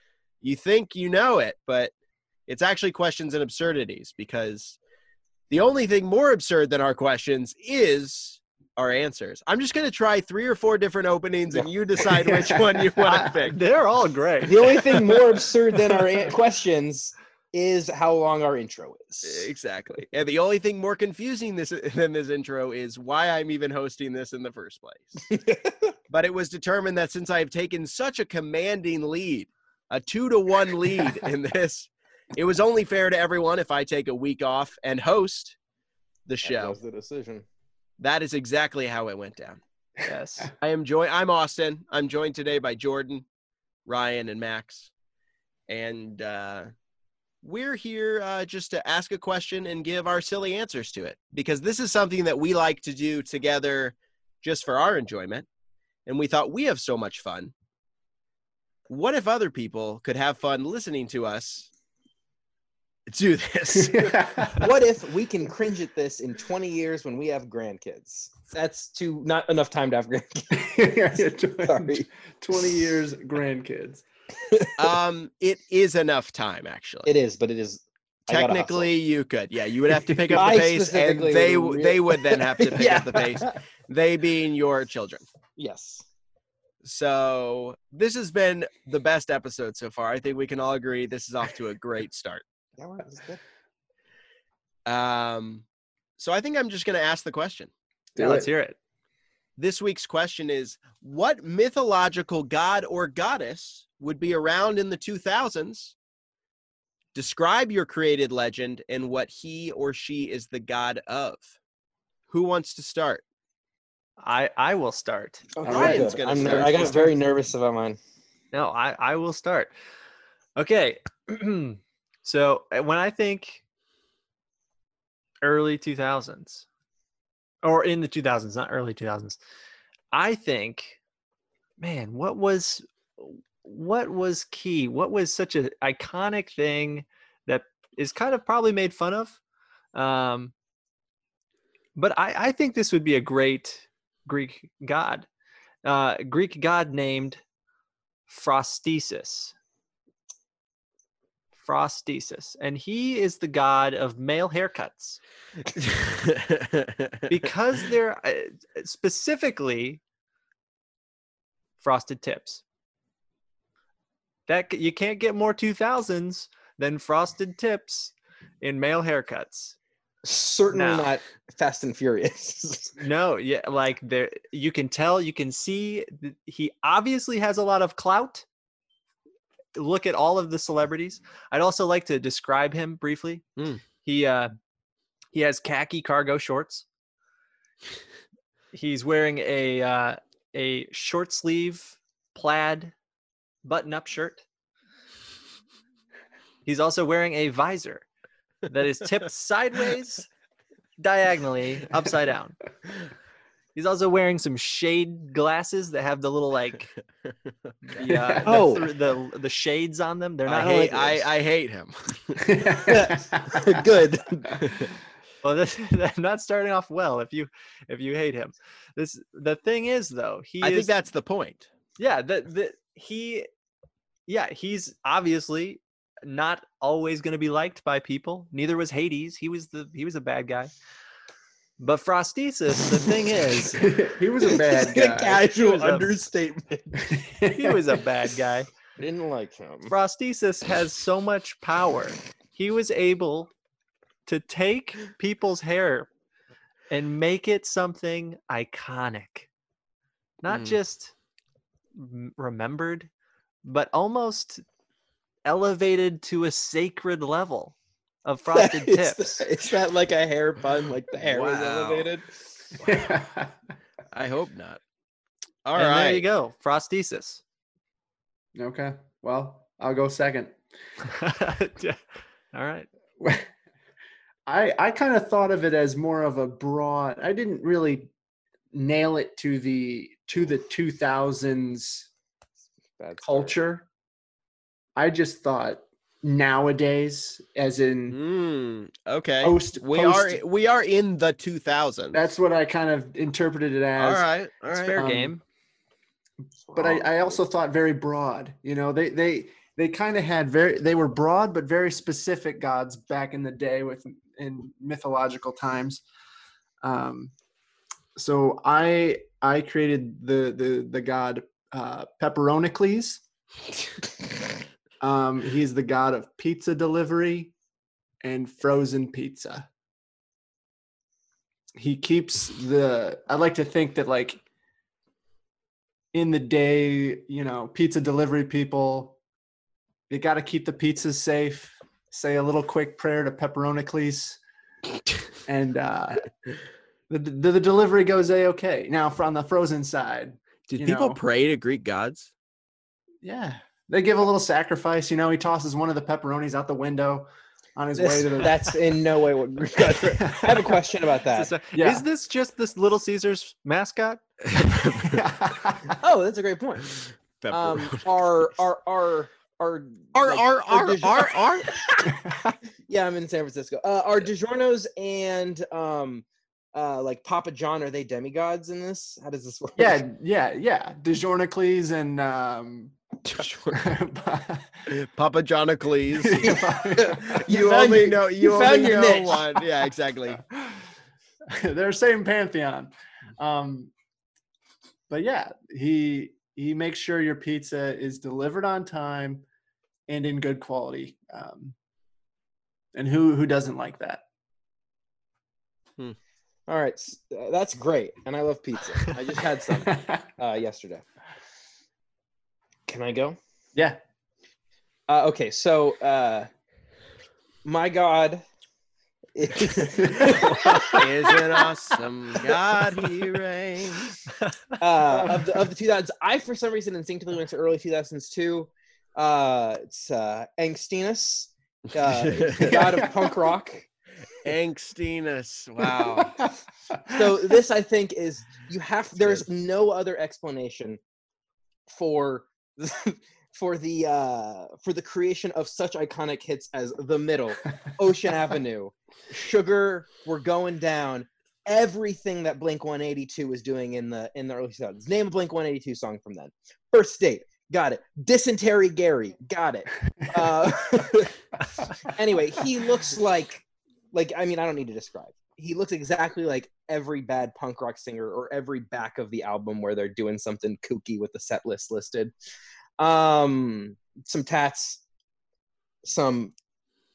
you think you know it, but it's actually questions and absurdities because the only thing more absurd than our questions is our answers. I'm just going to try three or four different openings and you decide which one you want to pick. They're all great. The only thing more absurd than our an- questions is how long our intro is. E, Exactly. And the only thing more confusing this than this intro is why I'm even hosting this in the first place. but it was determined that since I have taken such a commanding lead, a 2 to 1 lead in this, it was only fair to everyone if I take a week off and host the That show. was the decision. That is exactly how it went down. Yes. I am joined. I'm Austin. I'm joined today by Jordan, Ryan, and Max, and uh, we're here uh, just to ask a question and give our silly answers to it because this is something that we like to do together, just for our enjoyment, and we thought we have so much fun. What if other people could have fun listening to us do this? What if we can cringe at this in 20 years when we have grandkids? That's too not enough time to have grandkids. Sorry. 20 years grandkids. um, it is enough time, actually. It is, but it is I gotta hustle. Technically, you could. Yeah, you would have to pick up I the pace, and specifically they would w- they really- would then have to pick Yeah. up the pace. They being your children. Yes. So this has been the best episode so far. I think we can all agree this is off to a great start. That one is good. Um, so I think I'm just going to ask the question. Yeah, let's hear it. This week's question is: What mythological god or goddess would be around in the 2000s? Describe your created legend and what he or she is the god of. Who wants to start? I I will start. Oh, Ryan's good. gonna I'm, ner- start I this got very nervous about mine. No, I I will start. Okay. so uh, when I think early 2000s or in the 2000s, not early 2000s, I think man, what was what was key? What was such an iconic thing that is kind of probably made fun of? Um but I, I think this would be a great Greek god. Uh, Greek god named Frostesis. Frostesis. And he is the god of male haircuts. Because they're uh, specifically frosted tips. That c- you can't get more 2000s than frosted tips in male haircuts. Certainly No. not Fast and Furious. No, yeah, like there you can tell, you can see th- he obviously has a lot of clout. Look at all of the celebrities. I'd also like to describe him briefly. Mm. He uh he has khaki cargo shorts. He's wearing a uh a short sleeve plaid button-up shirt. He's also wearing a visor that is tipped sideways diagonally upside down. He's also wearing some shade glasses that have the little like yeah the, Oh. thr- the the shades on them. They're I not hate, like those. I, I hate him. good. well, this, I'm not starting off well if you if you hate him. This the thing is though he I think is that's the point. yeah the, the he yeah he's obviously not always going to be liked by people. Neither was Hades. He was the he was a bad guy. But Frostesis, the thing is, he was a bad Good guy. Casual was a- understatement. he was a bad guy. Didn't like him. Frostesis has so much power. He was able to take people's hair and make it something iconic. Not Mm. just m- remembered, but almost elevated to a sacred level of frosted Is tips. that- is that like a hair bun? Like the hair is Wow. elevated? I hope not. All right. and there you go, Frostesis. okay. Well, I'll go second. Yeah. All right. I I kind of thought of it as more of a broad. I didn't really nail it to the to the 2000s That's culture. I just thought nowadays, as in Mm, okay. post. we post- are we are in the 2000s. That's what I kind of interpreted it all as. right. All It's right. fair Um, game. But I, I also thought very broad. You know, they they they kind of had very they were broad but very specific gods back in the day with in mythological times. Um, so I I created the the the god uh, Pepperonicles. Um, he's the god of pizza delivery and frozen pizza. He keeps the. I like to think that, like, in the day, you know, pizza delivery people, they got to keep the pizzas safe. Say a little quick prayer to Pepperonicles, and uh, the, the the delivery goes a okay. Now, from the frozen side, Did you people know. pray to Greek gods? yeah, they give a little sacrifice. You know, he tosses one of the pepperonis out the window on his way This- to the that's in no way what Greek gods were. I have a question about Is that. this- Yeah. Is this just this Little Caesars mascot? Oh, that's a great point. Um, Pepperoni. are are are are R like- R or R DiGi- R R. Yeah, I'm in San Francisco. Uh, are DiGiorno's and um uh like Papa John are they demigods in this? How does this work? yeah, yeah, yeah. DiGiornicles and um, Papa Johnocles. You You found only your- know you, you found only your know niche. one. Yeah, exactly. they're same pantheon. Um, but yeah, he he makes sure your pizza is delivered on time and in good quality. Um, and who who doesn't like that? All right, s- uh, that's great, and I love pizza. I just had some uh, yesterday. Can I go? yeah. Uh, okay, so uh, my God Uh, is Is an awesome God he reigns. uh, of the of the 2000s. I for some reason instinctively went to early 2000s too. Uh, it's uh, Angstinus, uh, it's the god of punk rock. Angstiness. Wow. so this i think is you have there's no other explanation for for the uh for the creation of such iconic hits as the middle ocean avenue sugar we're going down everything that blink 182 was doing in the in the early 2000s name a blink 182 song from then first date got it dysentery gary got it uh, anyway he looks like like i mean i don't need to describe he looks exactly like every bad punk rock singer or every back of the album where they're doing something kooky with the set list listed um some tats some